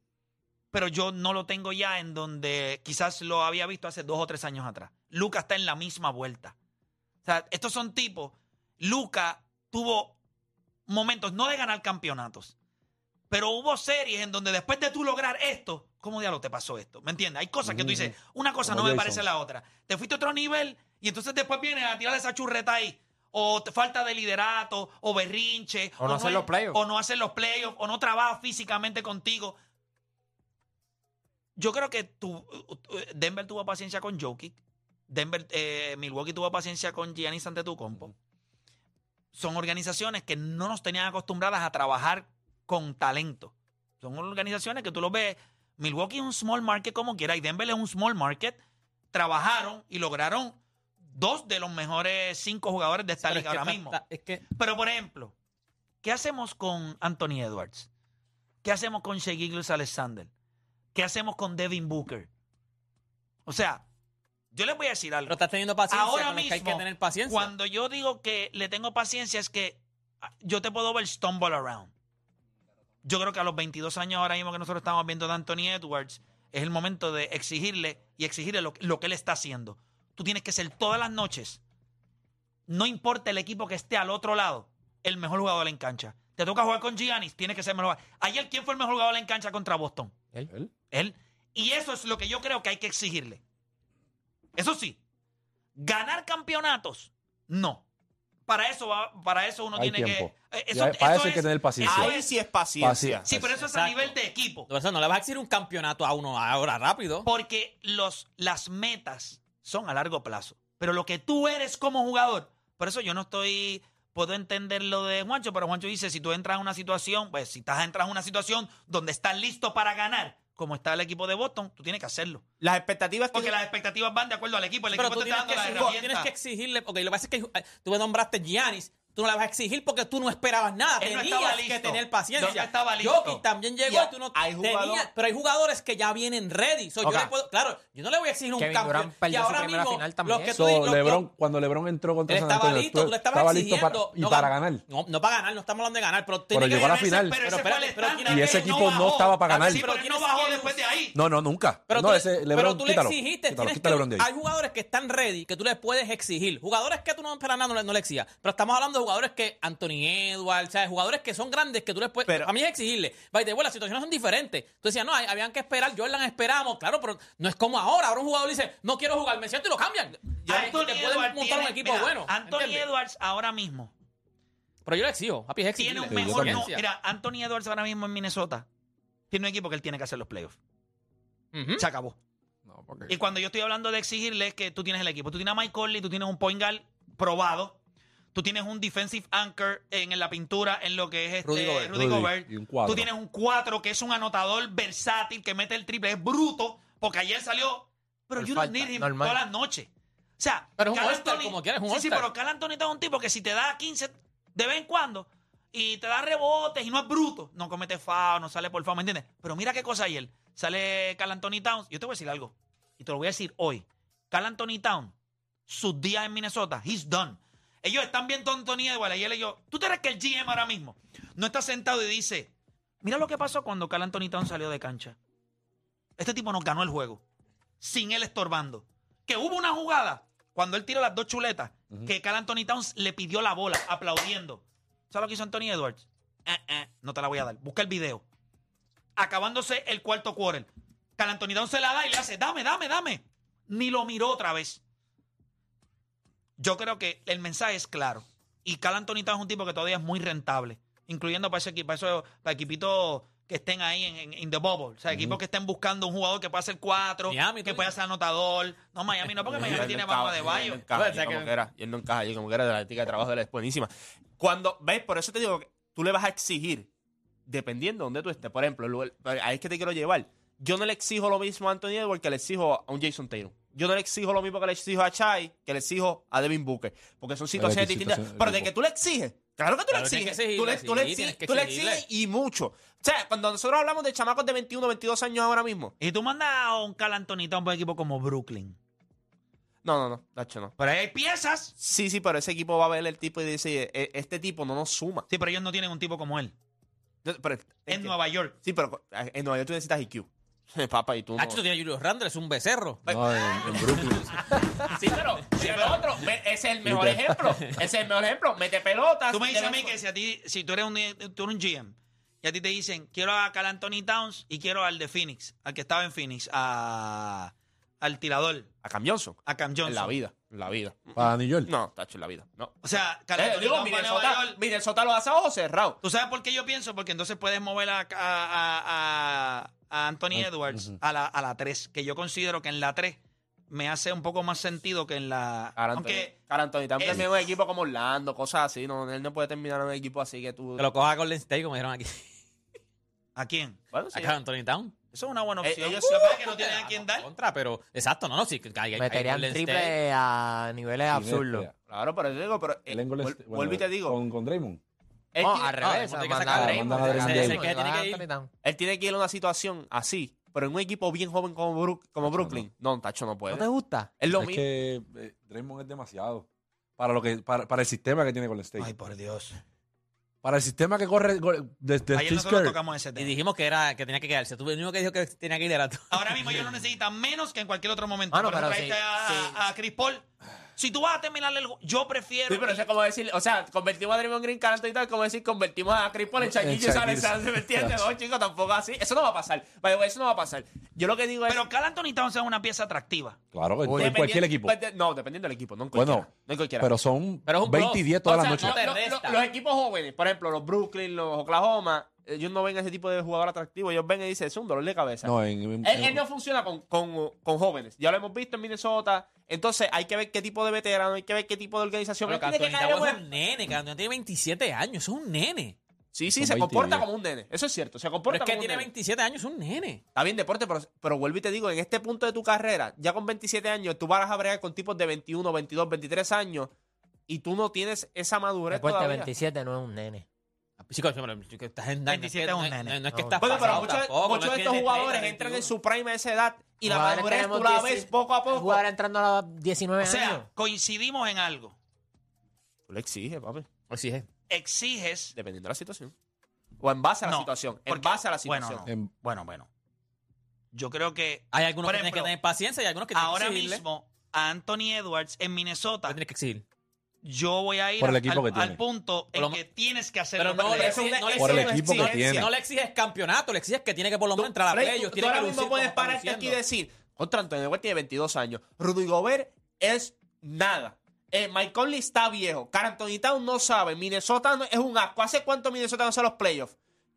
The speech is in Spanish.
Pero yo no lo tengo ya en donde quizás lo había visto hace dos o tres años atrás. Luca está en la misma vuelta. O sea, estos son tipos. Luca tuvo momentos, no de ganar campeonatos, pero hubo series en donde después de tú lograr esto, ¿cómo diablo te pasó esto? ¿Me entiendes? Hay cosas que tú dices, Mm. una cosa Como no me Jason. parece a la otra. Te fuiste a otro nivel y entonces después vienes a tirar esa churreta ahí. O te- falta de liderato, o berrinche. O no hacer es- los playoffs. O no hacer los playoffs, o no trabaja físicamente contigo. Yo creo que tu- eh, Denver tuvo paciencia con Jokic. Denver, eh, Milwaukee tuvo paciencia con Giannis Antetokounmpo. Son organizaciones que no nos tenían acostumbradas a trabajar con talento. Son organizaciones que tú los ves. Milwaukee es un small market como quiera y Denver es un small market. Trabajaron y lograron dos de los mejores cinco jugadores de esta Pero es liga que ahora está- mismo. está- es que Pero, por ejemplo, ¿qué hacemos con Anthony Edwards? ¿Qué hacemos con Shea Gilgeous Alexander? ¿Qué hacemos con Devin Booker? O sea, yo les voy a decir algo. Pero estás teniendo paciencia. Ahora con los que mismo, hay que tener paciencia. cuando yo digo que le tengo paciencia es que ah, yo te puedo ver stumble around. Yo creo que a los 22 años ahora mismo que nosotros estamos viendo de Anthony Edwards, es el momento de exigirle y exigirle lo, lo que él está haciendo. Tú tienes que ser todas las noches, no importa el equipo que esté al otro lado, el mejor jugador en cancha. Te toca jugar con Giannis, tienes que ser el mejor. jugador. Ayer, ¿quién fue el mejor jugador en cancha contra Boston? Él. Él. Y eso es lo que yo creo que hay que exigirle. Eso sí, ganar campeonatos, no. Para eso, va- para eso uno Hay tiene tiempo. que. eh, Ya, para eso hay que tener paciencia. eso Ahí es- sí es paciencia. Paci- sí, pero eso es a Exacto. nivel de equipo. Por eso no le vas a exigir un campeonato a uno ahora rápido. Porque los, las metas son a largo plazo. Pero lo que tú eres como jugador, por eso yo no estoy. Puedo entender lo de Juancho, pero Juancho dice: si tú entras en una situación, pues si estás entras en una situación donde estás listo para ganar, como está el equipo de Boston, tú tienes que hacerlo. Las expectativas que Porque las expectativas van de acuerdo al equipo. El pero equipo tú te está dando tienes, que la exigir- tú tienes herramienta. que exigirle. Ok, lo que pasa es que eh, tú me nombraste Giannis. Tú no le vas a exigir porque tú no esperabas nada. Él no Tenías estaba que listo. tener paciencia. No estaba listo. Jokic también llegó. Ya, y tú no hay tenías- jugador- pero hay jugadores que ya vienen ready. So, Ok. yo le puedo- claro, yo no le voy a exigir un Kevin cambio. Durant perdió y su ahora primera mismo, final también. los que tú- So, los- LeBron, cuando LeBron entró contra Él San estaba Antonio, listo, tú le estabas estaba listo exigiendo. para, y no, para gan- ganar. No, no para ganar, no estamos hablando de ganar, pero tú tienes Pero que llegó a la ganar. Pero ese- final. Pero ese Pero fue el espérate, pero estándar. tiene- Y ese Él equipo bajó. no estaba para ganar. Sí, pero él no Tienes bajó que- después de ahí. No, no, nunca. Pero, no, tú, ese pero LeBron, tú le quítalo. exigiste. quítalo, tienes quita LeBron de que, ahí. hay jugadores que están ready que tú les puedes exigir. Jugadores que tú no esperas nada, no, le- no le exijas. Pero estamos hablando de jugadores que Anthony Edwards, ¿sabes? jugadores que son grandes que tú les puedes. Pero- a mí es exigirle. By the way, las situaciones son diferentes. Tú decías, no, hay- habían que esperar. Jordan esperamos, claro, pero no es como ahora. Ahora un jugador dice, no quiero jugar, me siento y lo cambian. Ya te Anthony pueden Edwards montar un tiene- equipo mira, bueno. Anthony ¿entiendes? Edwards ahora mismo Pero yo le exijo. Papi, es tiene exigirle. un Sí, yo mejor. también. No, mira, Anthony Edwards ahora mismo en Minnesota tiene un equipo que él tiene que hacer los playoffs. Ujú. Se acabó. No, porque- Y cuando yo estoy hablando de exigirle es que tú tienes el equipo. Tú tienes a Mike Conley, tú tienes un point guard probado. Tú tienes un defensive anchor en, en la pintura, en lo que es este, Rudy Gobert. Rudy Rudy, Gobert. y un cuatro. Tú tienes un 4 que es un anotador versátil que mete el triple. Es bruto, porque ayer salió. Pero Por yo no falta, need him normal. todas las noches. O sea, Pero es un Karl All-Star, Anthony- como quieras, es un Sí, sí, All-Star. pero Carl Anthony es un tipo que si te da 15 de vez en cuando y te da rebotes y no es bruto, no comete foul, no sale por foul, ¿me entiendes? Pero mira qué cosa ayer. Sale Carl Anthony Towns. Yo te voy a decir algo. Y te lo voy a decir hoy. Carl Anthony Towns, sus días en Minnesota, he's done. Ellos están viendo a Anthony Edwards. Ayer ellos. ¿Tú te crees que el GM ahora mismo no está sentado y dice: Mira lo que pasó cuando Carl Anthony Towns salió de cancha? Este tipo nos ganó el juego. Sin él estorbando. Que hubo una jugada cuando él tiró las dos chuletas. Que Carl Anthony Towns le pidió la bola aplaudiendo. ¿Sabes lo que hizo Anthony Edwards? Eh, eh, no te la voy a dar. Busca el video. Acabándose el cuarto quarter. Carl Anthony Towns se la da y le hace, dame, dame, dame. Ni lo miró otra vez. Yo creo que el mensaje es claro. Y Cal Anthony Towns es un tipo que todavía es muy rentable, incluyendo para ese equipo, para esos- para equipitos que estén ahí en, en- in the bubble. O sea, equipos que estén buscando un jugador que pueda ser cuatro, Miami, que tú pueda dices. ser anotador. No, Miami no, porque Él Miami no tiene a encaja, Bama de él Bayo. no encaja Bueno, allí o sea como que- quiera, y él no encaja allí como que era de la ética de trabajo de él es buenísima. Cuando, ¿ves? Por eso te digo que tú le vas a exigir, dependiendo de dónde tú estés. Por ejemplo, el lugar- ahí es que te quiero llevar. Yo no le exijo lo mismo a Anthony Edwards que le exijo a un Jason Taylor. Yo no le exijo lo mismo que le exijo a Chai, que le exijo a Devin Booker. Porque son situaciones Hay aquí distintas. situaciones, pero de tipo. que tú le exiges. Claro que tú Claro, le tienes exiges. que tú le, tú exigirle, le sí, exiges, tienes que tú le exigirle. exiges y mucho. O sea, cuando nosotros hablamos de chamacos de 21, 22 años ahora mismo. Y tú mandas a un Cal Anthony Towns para un equipo como Brooklyn. No, no, no, Nacho, no. Pero ahí hay piezas. Sí, sí, pero ese equipo va a ver el tipo y dice, "E- este tipo no nos suma. Sí, pero ellos no tienen un tipo como él. No, Pero, En Nueva York. Sí, pero en Nueva York tú necesitas IQ. Papá, y tú no. Nacho, tú tienes a Julio Randle, es un becerro. No, en, en Brooklyn. Sí, pero, sí, pero otro, ve, ese es el mejor ejemplo. Ese es el mejor ejemplo. Mete pelotas. Tú me dices a debe- mí que si a ti, si tú eres un, tú eres un GM y a ti te dicen, quiero a Cal Anthony Towns y quiero al de Phoenix, al que estaba en Phoenix, a, al tirador, A Cam Johnson. a Cam Johnson. En la vida. En la vida. Para New York. No, Tacho, en la vida. No. O sea, Cal Eh, Anthony digo, Towns va a Nueva Minnesota, York. Minnesota lo hace a ojo cerrado. ¿Tú sabes por qué yo pienso? Porque entonces puedes mover a, a- a- a- a Anthony Edwards a, la, a la 3, que yo considero que en la 3 me hace un poco más sentido que en la... Cara aunque Anthony también es- es un equipo como Orlando, cosas así. No, él no puede terminar en un equipo así que tú. Que lo coja Golden State, como dijeron aquí. ¿A quién? Bueno, sí. Acá Anthony Town. Eso es una buena Eh, opción. ellos- Lo que pasa es que no tienen a Ah, quién no, dar. Contra, pero exacto, no, no, sí. que Hay, hay- Meterían Golden triple State. a niveles absurdos. Claro, pero yo digo, pero. eh, este, El Golden vuel- State- vuelvo y te bueno, digo. Con, con Draymond. él No, tiene- al revés. Ah, a hay que mandar sacar a a Draymond, Draymond. a Mandan a Draymond. Draymond. Ese es el que tiene que ir. Él tiene que ir a una situación así Pero en un equipo bien joven como, Brook- como Brooklyn, no, Tacho no puede. ¿No te gusta? Es lo es mismo. que eh, Draymond es demasiado para lo que para, para el sistema que tiene Golden State. Ay, por Dios. Para el sistema que corre go- de, de Ayer Steve nosotros Kerr. tocamos ese Y tema. dijimos que era que tenía que quedarse. Tú el único que dijo que tenía que ir era tú. Ahora mismo ellos lo necesitan menos que en cualquier otro momento. Ah, no, Por pero eso sí, trajiste a, sí. a Chris Paul. Si tú vas a terminar el... Yo prefiero... Sí, pero eso es como decir, o sea, convertimos a Draymond Green Carlton y tal, como decir, convertimos a Chris Paul en Shaquille Eh, En O'Neal, Shaquille. ¿sabes? ¿me entiendes? No, chicos, tampoco así. Eso no va a pasar. By the way, Eso no va a pasar. Yo lo que digo es... Pero Carl Anthony Towns es una pieza atractiva. Claro, en- en dependiendo- cualquier equipo. pues, de- No, dependiendo del equipo, no en cualquiera. Bueno, no en cualquiera. pero son Pero es un 20 y plus. 10 todas O sea, las no noches. te- Lo- lo- resta. los equipos jóvenes, por ejemplo, los Brooklyn, los Oklahoma, ellos no ven ese tipo de jugador atractivo. Ellos ven y dicen, es un dolor de cabeza. No, en, en- Él, él no funciona con, con- con jóvenes. Ya lo hemos visto en Minnesota. Entonces hay que ver qué tipo de veterano, hay que ver qué tipo de organización. Pero Él tiene que Anthony caer en Towns es buen- un nene, que Anthony tiene 27 años, es un nene. Sí, sí, Son se 20 comporta días. como un nene. Eso es cierto, se Pero comporta es que como un tiene nene. 27 años, es un nene. Está bien deporte, pero, pero vuelvo y te digo, en este punto de tu carrera, ya con 27 años, tú vas a bregar con tipos de 21, 22, 23 años y tú no tienes esa madurez Después de todavía. 27 no es un nene. Chicos, pero que estás en 27 no es un es que- no- nene. No, no es que No, estás Bueno, pero pasado muchos, tampoco, muchos no es de que estos tiene jugadores 30, entran en 21. su prime a esa edad y la Jugadores madurez tú la tenemos 10, ves poco a poco. Jugar entrando a los 19 O sea, años. coincidimos en algo. Tú le exiges, papi, Así es. Exiges... dependiendo de la situación. O en base a la No, situación. En porque- base a la bueno, situación. no. en- Bueno, bueno. Yo creo que Hay algunos Por que tienen que ejemplo, tener paciencia y algunos que tienen ahora que exigirle. mismo a Anthony Edwards en Minnesota, Tienes que exigir. yo voy a ir Por el al- equipo que al, al tiene. punto Por lo en ma- que tienes que hacerlo. Pero no perder. le, es una- exige- no, le por el exiges- equipo que no- tiene. no le exiges campeonato, le exiges que tiene que por lo menos entrar a Frey, playoffs. tú- tiene tú que ahora mismo lucir puedes como está pararte aquí y luciendo. decir, contra Antonio Edwards tiene 22 años, Rudy Gobert es nada. Eh, Mike Conley está viejo, Carl Anthony Town no sabe, Minnesota no- es un asco. ¿Hace cuánto Minnesota no hace los playoffs?